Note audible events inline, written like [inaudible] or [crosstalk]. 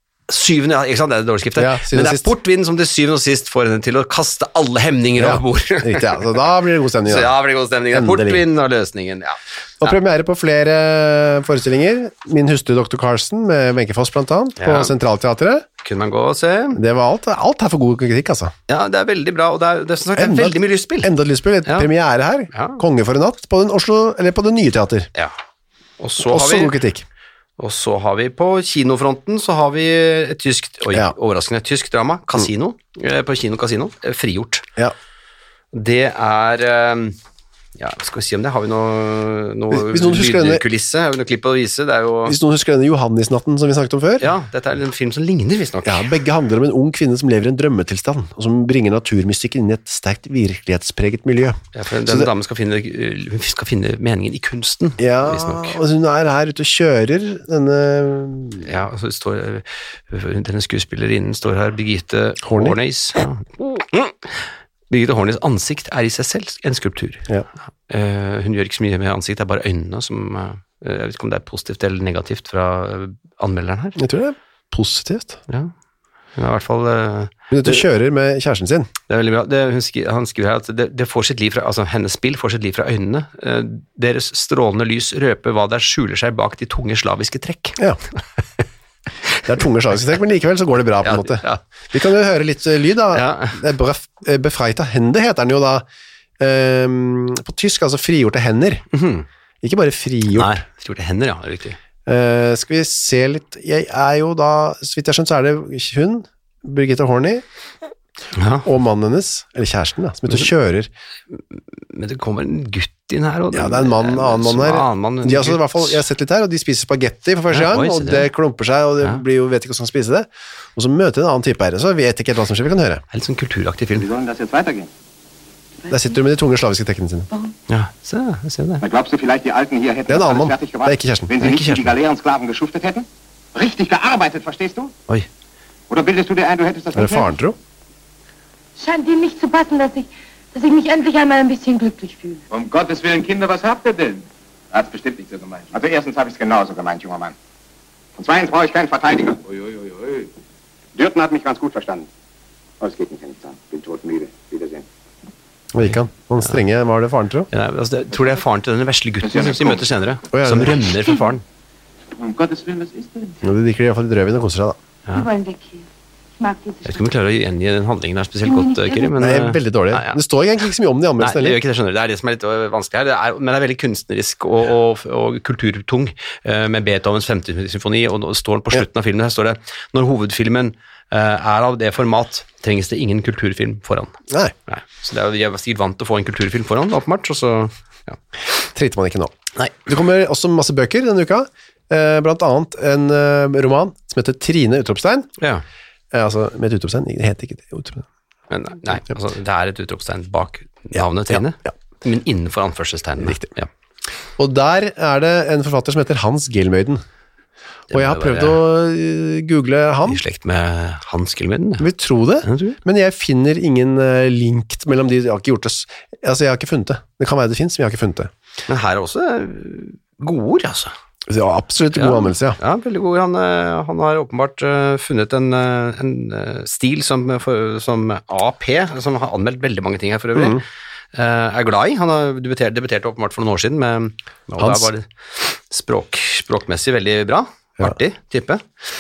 syvende ja, Ikke sant, det er det dårlige skriftet. Ja, syvende men og det er sist. portvinen som til syvende og sist får henne til å kaste alle hemninger Ja, over bord. Riktig, ja. Så da blir det god stemning. Så Da. [laughs] ja, det blir god stemning. Det er Endelig. portvinen og løsningen, ja. Og premiere på flere eh, forestillinger. Min hustru Dr. Carsten med Wenche Foss blant annet, på Ja. Sentralteatret. Kunne man gå og se. Det var alt. Alt er for god kritikk, altså. Ja, det er veldig bra, og det er, det er, som sagt, det er Enda- veldig mye lystspill. Enda et lystspill. Et Ja. premiere her. Ja. Konge for en natt på, den Oslo, eller på det nye teater. Ja. Og så har Også vi god kritikk. Og så har vi på kinofronten så har vi et tysk, oi, Ja. Mm. overraskende tysk drama, Casino, eh, på Kino Casino, eh, frigjort. Ja. Det er eh, ja, hva skal vi si om det? Har vi noe, noe Hvis- hvis noen husker denne- lydkulisse? Har vi noe klipp å vise? Det er jo Hvis noen husker denne Johannisnatten som vi snakket om før? Ja, dette er en film som ligner, visstnok. Ja, Begge handler om en ung kvinne som lever i en drømmetilstand, og som bringer naturmystikken inn i et sterkt virkelighetspreget miljø. Ja, for Så denne det- damen skal finne, hun skal finne meningen i kunsten, Ja, visstnok. og hun er her ute og kjører denne Ja, og så står, eh, denne skuespillerinnen står her, Birgitte Horny. Horneys. Ja. Birgitte Horneys ansikt er i seg selv en skulptur. Ja. Eh, hun gjør ikke så mye med ansiktet, det er bare øynene som eh, Jeg vet ikke om det er positivt eller negativt fra eh, anmelderen her. Jeg tror det er positivt. Ja. Hun er i hvert fall eh, Hun er ute og kjører med kjæresten sin. Det er veldig bra. Det, hun skri, han skriver her at det, det får sitt liv fra, altså hennes spill får sitt liv fra øynene. Eh, deres strålende lys røper hva der skjuler seg bak de tunge slaviske trekk. Ja. [laughs] Det er tunge slagiske trekk, men likevel så går det bra, på en måte. ja. Vi kan jo høre litt eh, lyd, da. Ja. Det er bref- eh, Befreita hende heter den jo da. ehm, på tysk, altså frigjorte hender. Mhm. Ikke bare frigjort. Nei, frigjorte hender, ja. det er Riktig. Eh, skal vi se litt Jeg er jo da, så vidt jeg har skjønt, så er det hun, Birgitte Horny, Ja. og mannen hennes, eller kjæresten, da, som Mhm. ute og kjører. Men det kommer en gutt inn her. Og Ja, det er en mann, en annen mann her. Annen mann, en de, har altså, i gutt. hvert fall, jeg har sett litt her, og de spiser spagetti for første Ja, gang, oi, se og det. det klumper seg, og det Ja. blir jo, vet ikke hvordan skal spise det. Og så møter de en annen type her, så vet jeg ikke helt hva som skjer, vi kan høre. Det er litt sånn kulturaktig film. Wie soll denn das jetzt weitergehen? Der sitter du med de tunge slaviske tekkene sine. Ja, se, se det. Na, glaubst du vielleicht, die Alten hier hätten Ja, das da, alles Mann. fertig gemacht, Da, ich Kirsten. wenn sie Ja, nicht wie die Kirsten. Galeerensklaven geschuftet hätten? Richtig gearbeitet, verstehst du? Oi. Oder bildest du dir ein, du hättest das Er det faren, tro? Scheint ihm nicht zu passen, dass ich, dass ich mich endlich einmal ein bisschen glücklich fühle. Um Gottes Willen, Kinder, was habt ihr denn? Hat's bestimmt nicht so gemeint. Also erstens habe ich es genauso gemeint, junger Mann. Und zweitens brauche ich keinen Verteidiger. Uiuiui. Dürten hat mich ganz gut verstanden. Oh, es geht nicht, Herr Nitzan. Bin todmüde. Wiedersehen. Hvor gikk han? Han strenge, var det faren, tro? Ja, altså, jeg tror det er faren til denne vesle gutten som de møter senere, Å, ja, som det. rømmer fra faren. Um Gottes Willen, was ist denn? Ja, de drikker i hvert fall litt rødvin og koser seg, da. Wir wollen weg hier. Ich mag Jeg diese vet ikke om vi klarer å gjengi den handlingen her spesielt godt, eh, Kyrre, men Det er eh, veldig dårlig. Nei, ja. Det står egentlig ikke så mye om det i Nei, anmeldelsen det gjør heller. ikke det, skjønner du. Det er det som er litt øh, vanskelig her, det er, men det er veldig kunstnerisk og, og, og kulturtung eh, med Beethovens 50-symfoni, og nå står den på slutten av filmen her, står det når hovedfilmen eh, er av det format, trengs det ingen kulturfilm foran. Nei, Nei. Så det er, jeg er sikkert vant til å få en kulturfilm foran, åpenbart, og så, ja. trengte man ikke nå. Nei. Det kommer også masse bøker denne uka, eh, blant annet en eh, roman som heter Trine Utropstein, Ja. eh, altså med et utropstein, det heter ikke det, utropstein. Men nei, altså, det er et utropstegn bak navnet Trine, ja, men innenfor anførselstegnene. Riktig. Ja. Og der er det en forfatter som heter Hans Gilmøyden. Og jeg har må prøvd være å eh, google han. I slekt med Hans Gilmøyden, ja. Vil tro det, Ja, tror jeg. men jeg finner ingen eh, link mellom de. Jeg har ikke gjort det. s- Altså, jeg har ikke funnet det. Det kan være det finnes, men jeg har ikke funnet det. Men her er også eh, gode ord, altså. Så ja, absolutt god anmeldelse, ja. Ja, veldig god. Han, eh, han har åpenbart eh, funnet en, eh, en eh, stil som, eh, for- som AP, som har anmeldt veldig mange ting her for øvrig, Mm. eh, er glad i. Han har debutert, debuterte åpenbart for noen år siden med og Hans- da var det språk, språkmessig veldig bra. Artig type.